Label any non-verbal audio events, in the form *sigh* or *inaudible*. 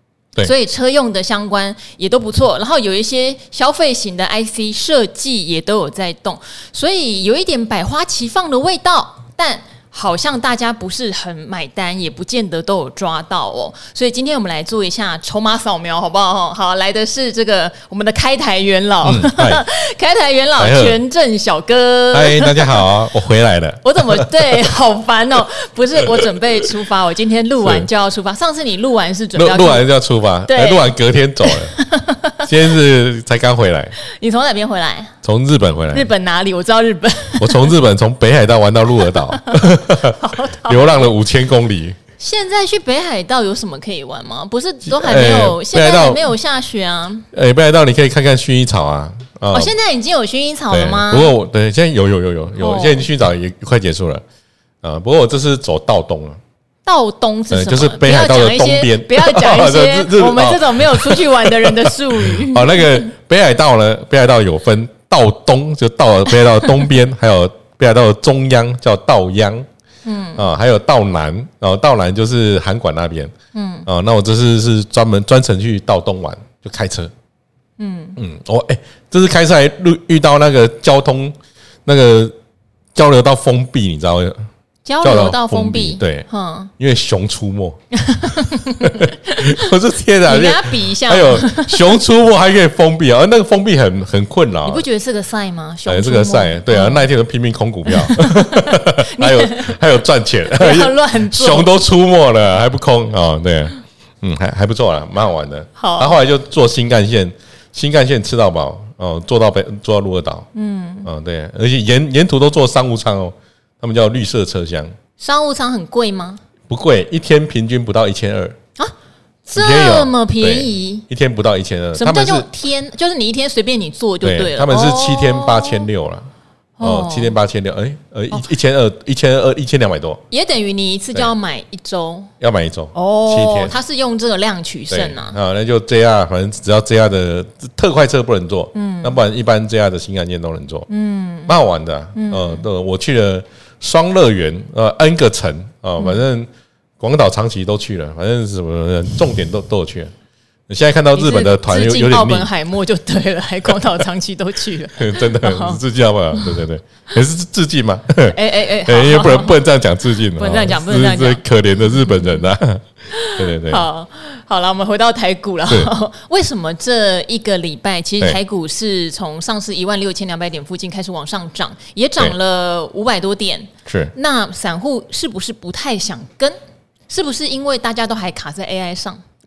所以车用的相关也都不错，然后有一些消费型的 IC 设计也都有在动，所以有一点百花齐放的味道，但。好像大家不是很买单，也不见得都有抓到哦。所以今天我们来做一下筹码扫描，好不好？好，来的是这个我们的开台元老，嗯、*laughs* 开台元老权证小哥。嗨，大家好，*laughs* 我回来了。我怎么对？*laughs* 好烦哦！不是，我准备出发，我今天录完就要出发。上次你录完是准备录完就要出发，对，录完隔天走了。今天是才刚回来。你从哪边回来？从日本回来。日本哪里？我知道日本。*laughs* 我从日本从北海道玩到鹿儿岛。*laughs* 流浪了五千公里。现在去北海道有什么可以玩吗？不是都还没有？欸、现在还没有下雪啊。哎、欸，北海道你可以看看薰衣草啊。哦，现在已经有薰衣草了吗？不过我对，现在有有有有有，现在薰衣草也快结束了。啊，不过我这是走道东了。道东是什么？就是北海道的东边。不要讲一些 *laughs* 我们这种没有出去玩的人的术语。哦，那个北海道呢？北海道有分道东，就到了北海道的东边，还有北海道的中央叫道央。嗯啊，还有道南，然后道南就是函馆那边。嗯啊，那我这次是专门专程去道东玩，就开车。嗯嗯，我哎，这次开车还遇遇到那个交通那个交流道封闭，你知道吗？交流到封闭，对，嗯，因为熊出没。*laughs* 我说天哪，你跟他比一下，还有熊出没还可以封闭啊？那个封闭很很困扰，你不觉得是个赛吗？熊是个赛，对啊，那一天都拼命空股票，*laughs* 还有还有赚钱，乱做，熊都出没了还不空啊？对，嗯，还还不错啊，蛮好玩的。好，然后后来就坐新干线，新干线吃到饱哦，坐到北坐到鹿儿岛，嗯嗯，对，而且沿沿途都坐商务舱哦。他们叫绿色车厢，商务舱很贵吗？不贵，一天平均不到一千二啊，这么便宜，一天不到一千二。什么叫做天？就是你一天随便你坐就对了。他们是七天八千六了，哦，七天八千六，哎，呃，一一千二，一千二，一千两百多，也等于你一次就要买一周，要买一周哦，七天。他是用这个量取胜啊，啊，那就 JR，反正只要 JR 的特快车不能坐，嗯，那不然一般 JR 的新干线都能坐，嗯，蛮好玩的，嗯，对，我去了。双乐园，呃，N 个城啊，反正广岛、长崎都去了，反正什么重点都都有去了。你现在看到日本的团有有点腻，奥本海默就对了，还广岛、长崎都去了，*laughs* 真的致敬好不好？对对对，也是致敬嘛。哎哎哎，*laughs* 因为不能不能这样讲致敬，不能这样讲，不能这样讲，这可怜的日本人 *laughs* 呐。对对对，好。好了，我们回到台股了。是为什么这一个礼拜，其实台股是从上市一万六千两百点附近开始往上涨，也涨了五百多点。是，那散户是不是不太想跟？是不是因为大家都还卡在 AI 上？